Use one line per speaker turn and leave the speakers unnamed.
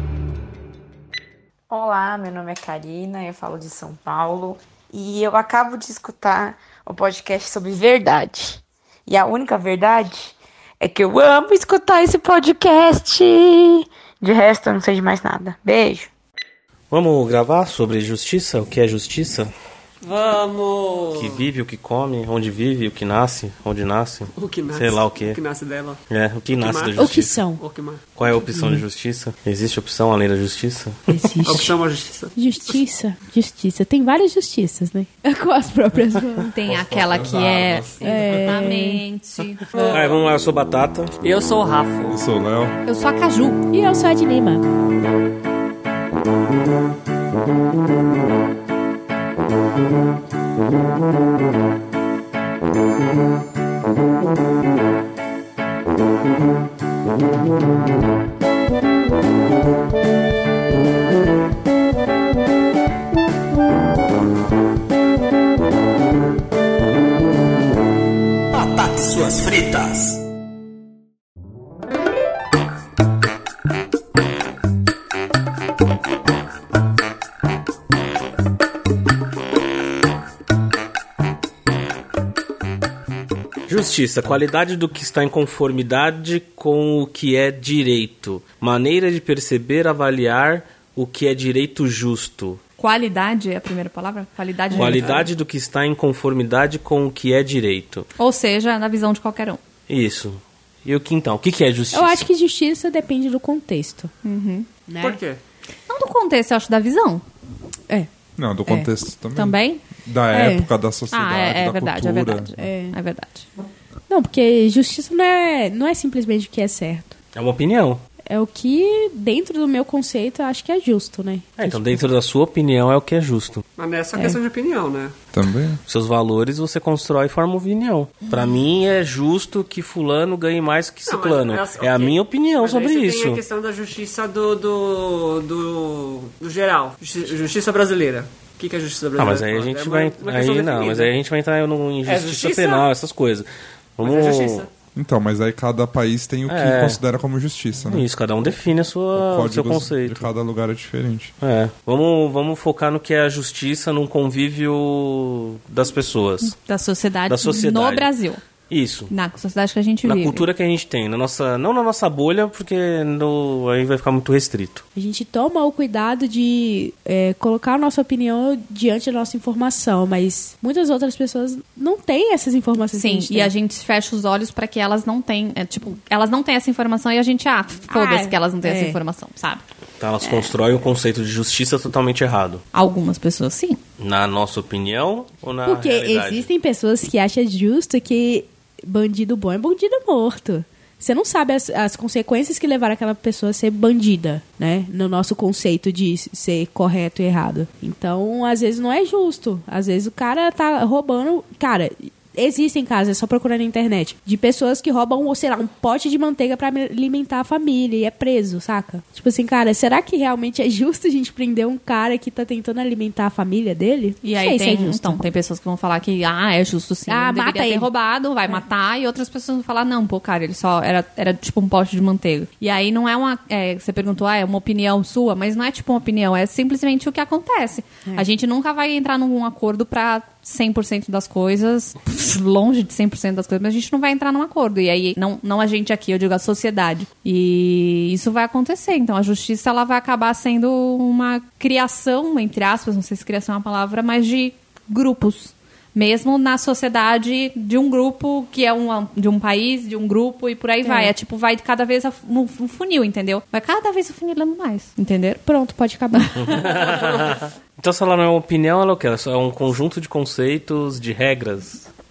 Olá, meu nome é Karina, eu falo de São Paulo e eu acabo de escutar o podcast sobre verdade. E a única verdade é que eu amo escutar esse podcast. De resto, eu não sei de mais nada. Beijo.
Vamos gravar sobre justiça? O que é justiça?
Vamos!
Que vive, o que come, onde vive, o que nasce, onde nasce.
O que nasce?
Sei lá o que.
O que nasce dela?
É, o que nasce
ma-
da
o que
justiça.
Uhum.
O que são?
O que mais?
Qual é a opção de justiça? Existe opção além da justiça?
A
Existe.
opção é a justiça.
Justiça, justiça. Tem várias justiças, né? Com as próprias.
Tem aquela que é. Exatamente.
Ah, vamos lá, eu sou batata.
Eu sou o Rafa.
Eu sou o Léo.
Eu sou a Caju.
e eu sou a Dinema.
Justiça, qualidade do que está em conformidade com o que é direito. Maneira de perceber, avaliar o que é direito justo.
Qualidade é a primeira palavra? Qualidade. de-
Qualidade do que está em conformidade com o que é direito.
Ou seja, na visão de qualquer um.
Isso. E o que então? O que que é justiça?
Eu acho que justiça depende do contexto. Né?
Por quê?
Não do contexto, eu acho, da visão.
É.
Não, do contexto também.
Também?
Da
É.
época, da Hum. sociedade,
Ah, é, é
da
verdade, é
cultura.
verdade.
É.
É verdade.
Não, porque justiça não é, não é simplesmente o que é certo.
É uma opinião.
É o que, dentro do meu conceito, eu acho que é justo, né?
É, então, dentro da sua opinião, é o que é justo.
Mas não é só questão de opinião, né?
Também.
Seus valores você constrói e forma uma opinião. Pra mim, é justo que fulano ganhe mais que
Não,
ciclano.
mas essa-
é a
ok.
minha opinião
Mas aí
sobre
você
isso.
Tem a questão da justiça do. do. do, do geral. Justi- Justiça brasileira. O que que é justiça
Ah,
brasileira?
mas aí a gente
É uma-
vai.
uma questão
Aí não,
definida. É
mas aí a gente vai entrar no- em justiça
justiça?
penal, essas coisas.
Mas
Vamos.
é justiça.
Então, mas aí cada país tem o que
É.
considera como justiça, né?
Isso, cada um define a sua, o seu
Códigos de
conceito.
cada lugar é diferente.
É. Vamos, vamos focar no que é a justiça num convívio das pessoas.
Da sociedade,
Da sociedade.
no Brasil.
Isso.
Na sociedade que a gente
Na
vive.
cultura que a gente tem, na nossa, não na nossa bolha, porque no- aí vai ficar muito restrito.
A gente toma o cuidado de é, colocar a nossa opinião diante da nossa informação, mas muitas outras pessoas não têm essas informações. que
Sim,
gente
e a
tem.
gente fecha os olhos pra que elas não tenham. é, tipo, elas não têm essa informação e a gente, ah, foda-se
Ah,
que elas não têm essa
é.
informação, sabe?
Então elas constroem um conceito de justiça totalmente errado.
Algumas pessoas sim.
Na nossa opinião ou na
Porque
realidade?
existem pessoas que acham justo que bandido bom é bandido morto. Você não sabe as, as consequências que levaram aquela pessoa a ser bandida, né? No nosso conceito de s- ser correto e errado. Então, às vezes não é justo. Às vezes o cara tá roubando. Cara, existem casos, é só procurar na internet, de pessoas que roubam, ou sei lá, um pote de manteiga pra alimentar a família e é preso, saca? Tipo assim, cara, será que realmente é justo a gente prender um cara que tá tentando alimentar a família dele?
E
Não
aí
sei se
tem,
é justo.
então, tem pessoas que vão falar que, ah, é justo sim,
Ah,
ele deveria
mata
ter
ele.
roubado, vai matar, e outras pessoas vão falar, não, pô, cara, ele só era, era tipo um pote de manteiga. E aí não é uma, é, você perguntou, ah, é uma opinião sua, mas não é tipo uma opinião, é simplesmente o que acontece. A gente nunca vai entrar num acordo pra 100% das coisas, longe de 100% das coisas, mas a gente não vai entrar num acordo. E aí, não, não a gente aqui, eu digo a sociedade. E isso vai acontecer. Então, a justiça, ela vai acabar sendo uma criação, entre aspas, não sei se criação é uma palavra, mas de grupos. Mesmo na sociedade de um grupo que é um, de um país, de um grupo e por aí vai. É tipo, vai cada vez a- um um funil, entendeu? Vai cada vez afunilando mais, entenderam?
Pronto, pode acabar.
Então, se ela não é uma opinião, ela é o quê? Ela só é um conjunto de conceitos, de regras.